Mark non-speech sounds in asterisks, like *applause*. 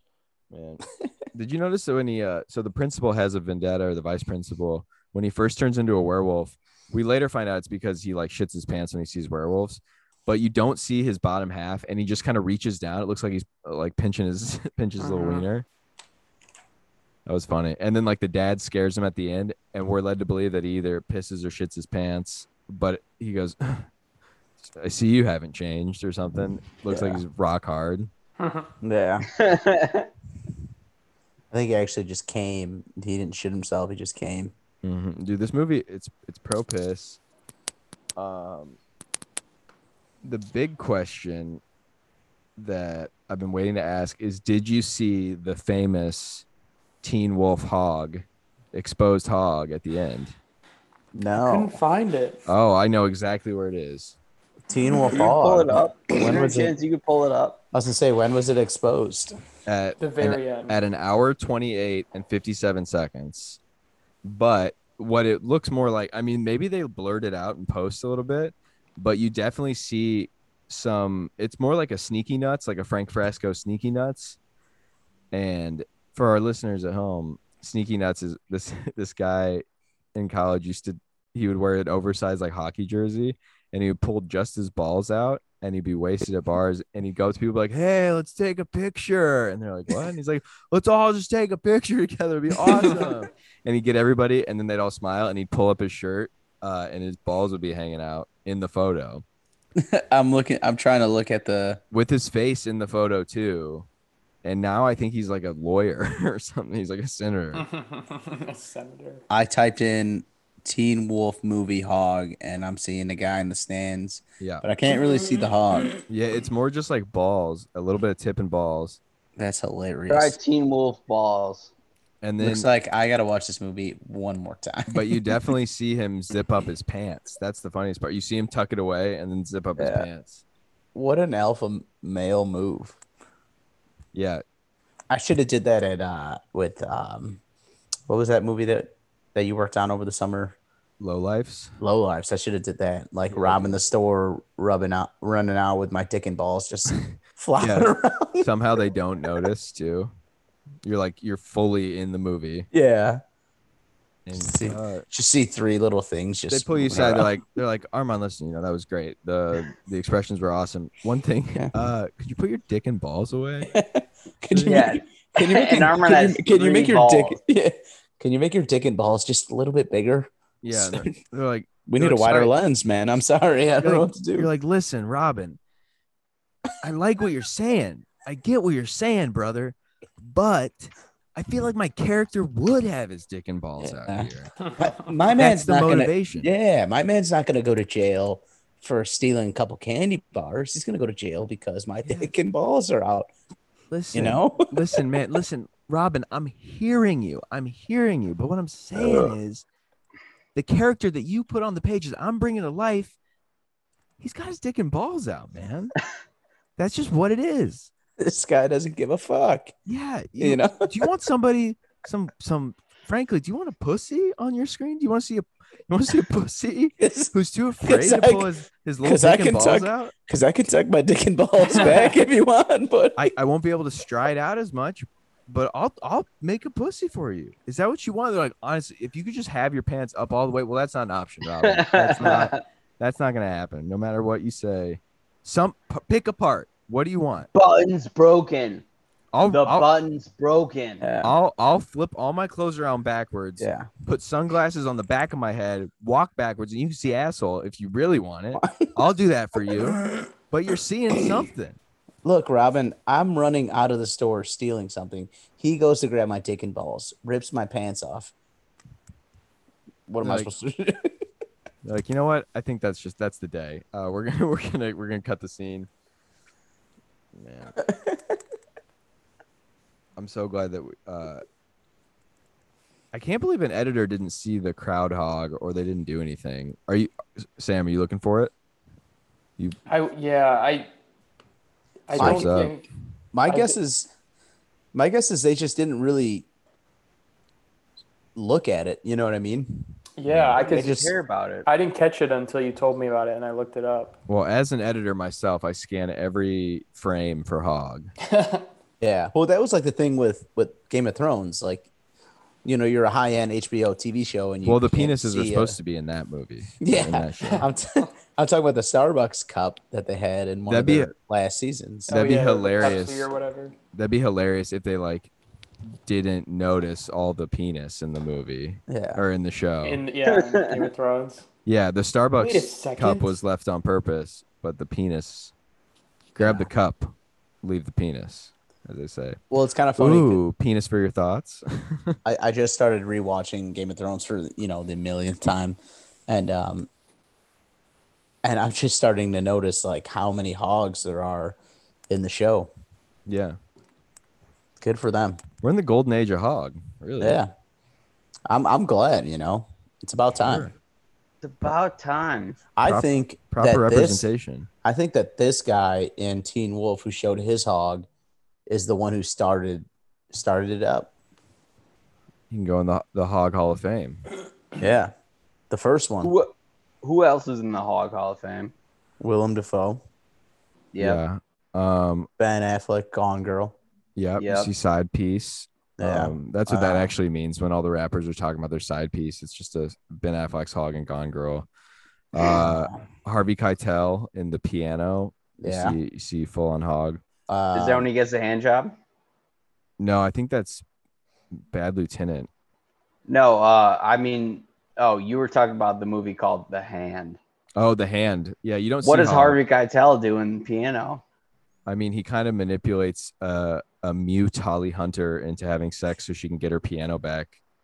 Man, *laughs* did you notice that when he uh, so the principal has a vendetta or the vice principal when he first turns into a werewolf? We later find out it's because he like shits his pants when he sees werewolves, but you don't see his bottom half, and he just kind of reaches down. It looks like he's uh, like pinching his *laughs* pinches his little Uh-huh. wiener. That was funny. And then like the dad scares him at the end, and we're led to believe that he either pisses or shits his pants. but he goes, I see you haven't changed or something. Looks like Yeah. he's rock hard. *laughs* Yeah. I think he actually just came. He didn't shoot himself. He just came. Mhm. Dude, this movie it's it's pro piss. Um, the big question that I've been waiting to ask is: Did you see the famous Teen Wolf hog, exposed hog at the end? No. Couldn't find it. Oh, I know exactly where it is. Teen Wolf pull Hog. it I up. When was it? chance you could pull it up. was gonna say, when was it exposed? At The an- very end. at an hour 28 and 57 seconds. But what it looks more like, I mean, maybe they blurred it out and post a little bit, but you definitely see some, it's more like a sneaky nuts, like a Frank Fresco sneaky nuts. And for our listeners at home, sneaky nuts is *laughs* this, this guy in college used to, he would wear an oversized like hockey jersey and he would pull just his balls out and he'd be wasted at bars and he'd go up to people like, Hey, let's take a picture. And they're like, What? And he's like, Let's all just take a picture *laughs* together. It'd be awesome. *laughs* and he'd get everybody and then they'd all smile and he'd pull up his shirt uh, and his balls would be hanging out in the photo I'm looking. I'm trying to look at the. with his face in the photo too. And now I think he's like a lawyer *laughs* or something. He's like *laughs* a senator. *laughs* Senator. I typed in Teen Wolf movie hog, and I'm seeing a guy in the stands, Yeah. but I can't really see the hog. Yeah. It's more just like balls, a little bit of tip and balls. That's hilarious. Try Teen Wolf Balls. And then Looks like I gotta watch this movie one more time. *laughs* but you definitely see him zip up his pants. That's the funniest part. You see him tuck it away and then zip up his Yeah. pants. what an alpha male move! Yeah, I should have did that at uh with um, what was that movie that that you worked on over the summer? low lifes. Low lives. I should have did that. Like robbing the store, rubbing out, running out with my dick and balls, *laughs* just *laughs* flopping Yeah. around. Somehow they don't notice too. You're like you're fully in the movie. Yeah. And, See. uh, Just see three little things. Just they pull you moving aside. They're around. like, they're like, Armand, listen, you know that was great. The the expressions were awesome. One thing, Yeah. uh, could you put your dick and *laughs* balls away? Could you Yeah. make- Can *laughs* you make, And your- Armand can has you, can you make three your dick? balls. *laughs* Yeah. Can you make your dick and balls just a little bit bigger? Yeah, and they're, they're like, We You're need a like, wider "Sorry." lens, man. I'm sorry. I don't know what to you're do. like, listen, Robin, I like what you're saying. I get what you're saying, brother, but I feel like my character would have his dick and balls Yeah. out here. *laughs* my my That's man's the not gonna. motivation. Yeah, my man's not gonna go to jail for stealing a couple candy bars. He's gonna go to jail because my dick and balls are out. Listen, You know? *laughs* listen, man, listen, Robin, I'm hearing you. I'm hearing you. But what I'm saying is the character that you put on the pages I'm bringing to life, he's got his dick and balls out, *laughs* man. That's just what it is. This guy doesn't give a fuck. Yeah. You know? *laughs* do you want somebody some some frankly do you want a pussy on your screen do you want to see a you want to see a pussy Because *laughs* who's too afraid to I pull c- his, his little 'cause I dick and can balls tuck- out I can tuck my dick and *laughs* balls back if you want, but I, I won't be able to stride out as much but i'll i'll make a pussy for you is that what you want they're like honestly if you could just have your pants up all the way well that's not an option Robin. that's not that's not gonna happen no matter what you say some p- pick apart what do you want Button's broken. i'll the I'll, button's broken. yeah, I'll I'll flip all my clothes around backwards yeah. put sunglasses on the back of my head, walk backwards, and you can see asshole if you really want it. I'll do that for you. But you're seeing something. Look, Robin, I'm running out of the store stealing something. He goes to grab my dick and balls, rips my pants off. What am I Like- supposed to do? You're like, you know what? I think that's just that's the day. Uh, we're gonna *laughs* we're gonna we're gonna cut the scene. *laughs* Man. I'm so glad that we, uh I can't believe an editor didn't see the crowd hog or they didn't do anything. Are you Sam, are you looking for it? I yeah, I I don't Sums up. think My I guess thi- is, my guess is they just didn't really look at it. You know what I mean? yeah, I I could didn't just care about it. I didn't catch it until you told me about it and I looked it up. Well, as an editor myself, I scan every frame for hog. Yeah. Well, that was like the thing with with Game of Thrones. Like, you know, you're a high end HBO TV show, and you Well, the can't penises were see a- supposed to be in that movie. *laughs* Yeah. in that show. I'm, t- I'm talking about the Starbucks cup that they had in one That'd of be their last seasons. That'd be yeah, the hilarious. Pepsi Or whatever. That'd be hilarious if they like didn't notice all the penis in the movie yeah. or in the show. *laughs* In yeah, in Game of Thrones. Yeah, the Wait a Starbucks second. cup was left on purpose, but the penis. Grab the cup, leave the penis, as they say. Well, it's kind of funny. 'cause Ooh, penis for your thoughts. *laughs* I, I just started rewatching Game of Thrones for you know the millionth time, and um, and I'm just starting to notice like how many hogs there are in the show. yeah, Good for them. we're in the golden age of hog. Really? Yeah, I'm I'm glad. You know, it's about time. It's about time. I Prop- think Proper that this, representation. I think that this guy in Teen Wolf who showed his hog is the one who started started it up. You can go in the the hog hall of fame. Yeah, the first one, Who, who else is in the Hog Hall of Fame? Willem Dafoe, Yeah. Yeah. Um. Ben Affleck, Gone Girl. Yeah. You Yep. Uh-huh. see side piece. Yeah, Um, that's what that Uh, actually means when all the rappers are talking about their side piece. It's just a Ben Affleck's Hog and *laughs* Gone Girl. Uh, Harvey Keitel in the piano. You Yeah. See, you see full on hog. Uh, Is that when he gets a hand job? No, I think that's Bad Lieutenant. No, uh, I mean, oh, you were talking about the movie called The Hand. Oh, the hand. Yeah, you don't. What see does hog. Harvey Keitel do in piano? I mean, he kind of manipulates uh, a mute Holly Hunter into having sex so she can get her piano back.